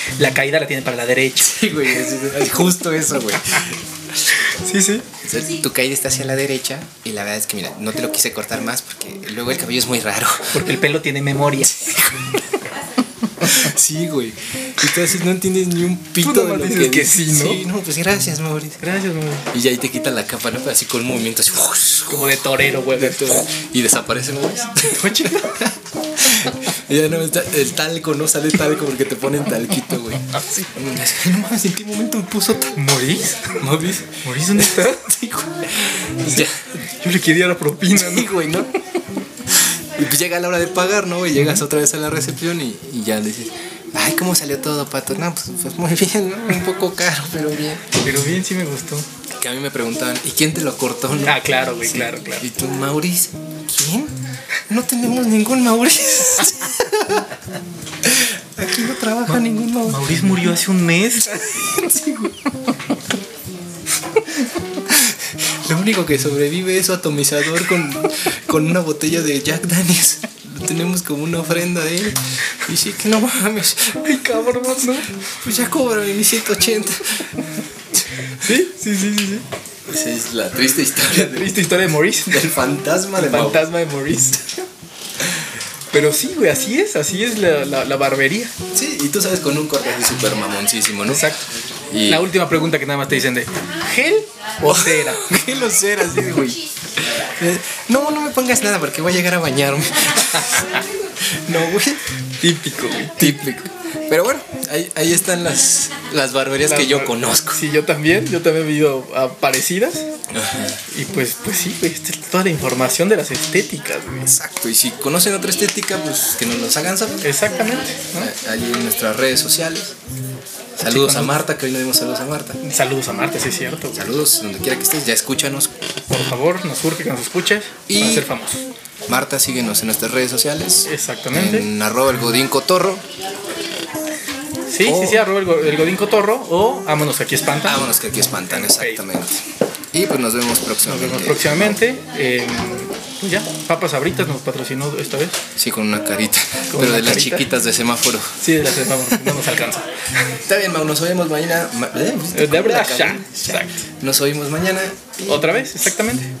La caída la tiene para la derecha. Sí, güey, es- es justo eso, güey. Sí, sí. O sea, tu caída está hacia la derecha y la verdad es que, mira, no te lo quise cortar más porque luego el cabello es muy raro. Porque el pelo tiene memoria. Sí, güey. Y tú así no entiendes ni un pito Tú de nomás lo dices que, que dices. sí, ¿no? Sí, no, pues gracias, Maurice. Gracias, güey. Y ya ahí te quita la capa, ¿no? Pero así con un movimiento así. Como de torero, güey. de todo. Y desaparece Maurice. Y ya no, está- el talco, no sale talco porque te ponen talquito, güey. sí. Ay, No mames, ¿en qué momento me puso talco? ¿Morís? Maurice. ¿Morís dónde está? Sí, güey. Ya. Yo le quería la propina, ¿no? Sí, güey, ¿no? Y pues llega la hora de pagar, ¿no? Y llegas otra vez a la recepción y, y ya le dices, ay, ¿cómo salió todo, pato? No, pues, pues muy bien, ¿no? Un poco caro, pero bien. Pero bien, sí me gustó. Que a mí me preguntaban, ¿y quién te lo cortó? no?" Ah, claro, güey, claro, claro. Y tú, Maurice, ¿quién? No tenemos ningún Maurice. Aquí no trabaja ningún Maurice. Maurice murió hace un mes. Lo único que sobrevive es su atomizador con, con una botella de Jack Daniels. Lo tenemos como una ofrenda de él. Y sí, que no mames. Ay, cabrón, ¿no? Pues ya cóbrame mis 180. Sí, sí, sí, sí. sí. Esa es la triste historia de- Triste historia de Maurice. del fantasma de El Maurice. fantasma de Maurice. Pero sí, güey, así es, así es la, la- la barbería. Sí, y tú sabes, con un corte así súper mamoncísimo, ¿no? Exacto. Y- La última pregunta que nada más te dicen de ¿gel o cera? ¿Qué lo será así, de, güey? Eh, No, no me pongas nada porque voy a llegar a bañarme. No, güey. Típico, güey. Típico. Pero bueno, ahí, ahí están las, las barberías que yo conozco. Sí, yo también, yo también he vivido a parecidas. Y pues, pues sí, güey, esta es toda la información de las estéticas, güey. Exacto. Y si conocen otra estética, pues que nos los hagan saber. Exactamente. ¿no? Eh, Ahí en nuestras redes sociales. Saludos a Marta, que hoy no dimos saludos a Marta. Saludos a Marta, sí es cierto. güey. Saludos donde quiera que estés, ya escúchanos. Por favor, nos surge que nos escuches Y- para ser famosos. Marta, síguenos en nuestras redes sociales. Exactamente. En arroba el godín cotorro. Sí, sí, sí, arroba el, go- el Godín Cotorro o vámonos aquí espanta. Vámonos que aquí espantan, exactamente. Y pues nos vemos Nos próximamente. vemos próximamente. Eh, pues ya, Papas Abritas nos patrocinó esta vez. Sí, con una carita. Con pero una de las carita. chiquitas de semáforo. Sí, de las que vamos, no nos alcanza. Está bien, Mau, nos oímos mañana. Ma- ¿eh? Eh, De verdad, La ya. cagué. Exacto. Nos oímos mañana. Otra vez, exactamente.